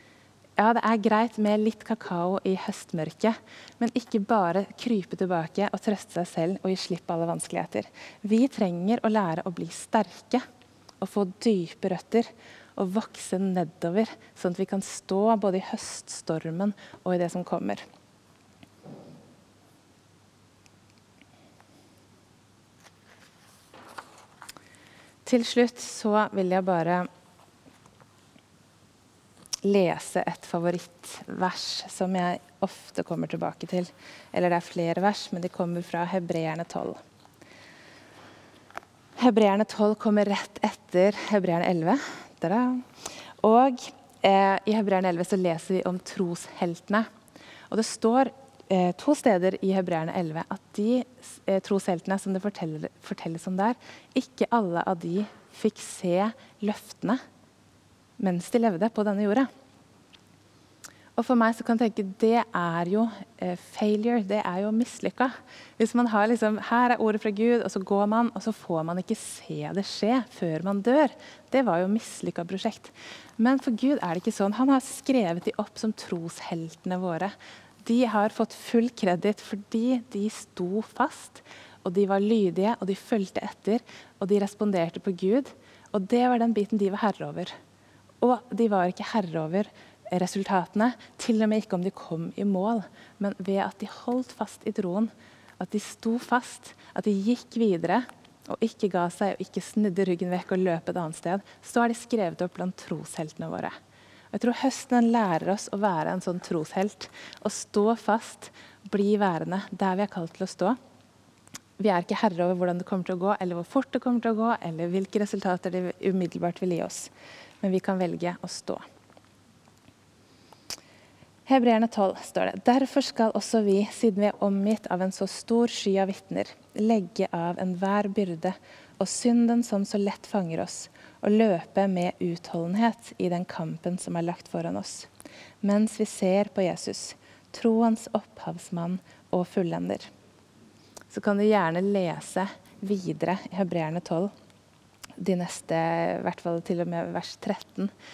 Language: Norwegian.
Ja, det er greit med litt kakao i høstmørket, men ikke bare krype tilbake og trøste seg selv og gi slipp alle vanskeligheter. Vi trenger å lære å bli sterke og få dype røtter og vokse nedover, sånn at vi kan stå både i høststormen og i det som kommer. Til slutt så vil jeg bare lese et favorittvers som jeg ofte kommer tilbake til. Eller det er flere vers, men de kommer fra Hebreerne 12. Hebreerne 12 kommer rett etter Hebreerne 11. Da-da. Og eh, i Hebreerne 11 så leser vi om trosheltene. Og det står eh, to steder i Hebreerne 11 at de eh, trosheltene som det fortelles om der, ikke alle av de fikk se løftene mens de levde på denne jorda. Og for meg så kan jeg tenke det er jo eh, failure, det er jo mislykka. Hvis man har liksom, Her er ordet fra Gud, og så går man, og så får man ikke se det skje før man dør. Det var jo mislykka prosjekt. Men for Gud er det ikke sånn. Han har skrevet de opp som trosheltene våre. De har fått full kreditt fordi de sto fast, og de var lydige, og de fulgte etter, og de responderte på Gud. Og det var den biten de var herre over. Og de var ikke herre over resultatene, til og med ikke om de kom i mål, men ved at de holdt fast i troen. at de sto fast, at de gikk videre og ikke ga seg og ikke snudde ryggen vekk og løp et annet sted, så er de skrevet opp blant trosheltene våre. Og jeg tror Høsten lærer oss å være en sånn troshelt. Å stå fast, bli værende der vi er kalt til å stå. Vi er ikke herre over hvordan det kommer til å gå, eller hvor fort det kommer til å gå, eller hvilke resultater det umiddelbart vil gi oss. Men vi kan velge å stå. Hebreerne 12 står det Derfor skal også vi, siden vi er omgitt av en så stor sky av vitner, legge av enhver byrde og synden som så lett fanger oss, og løpe med utholdenhet i den kampen som er lagt foran oss, mens vi ser på Jesus, troens opphavsmann og fullender. Så kan du gjerne lese videre i Hebreerne 12, de neste, i hvert fall til og med vers 13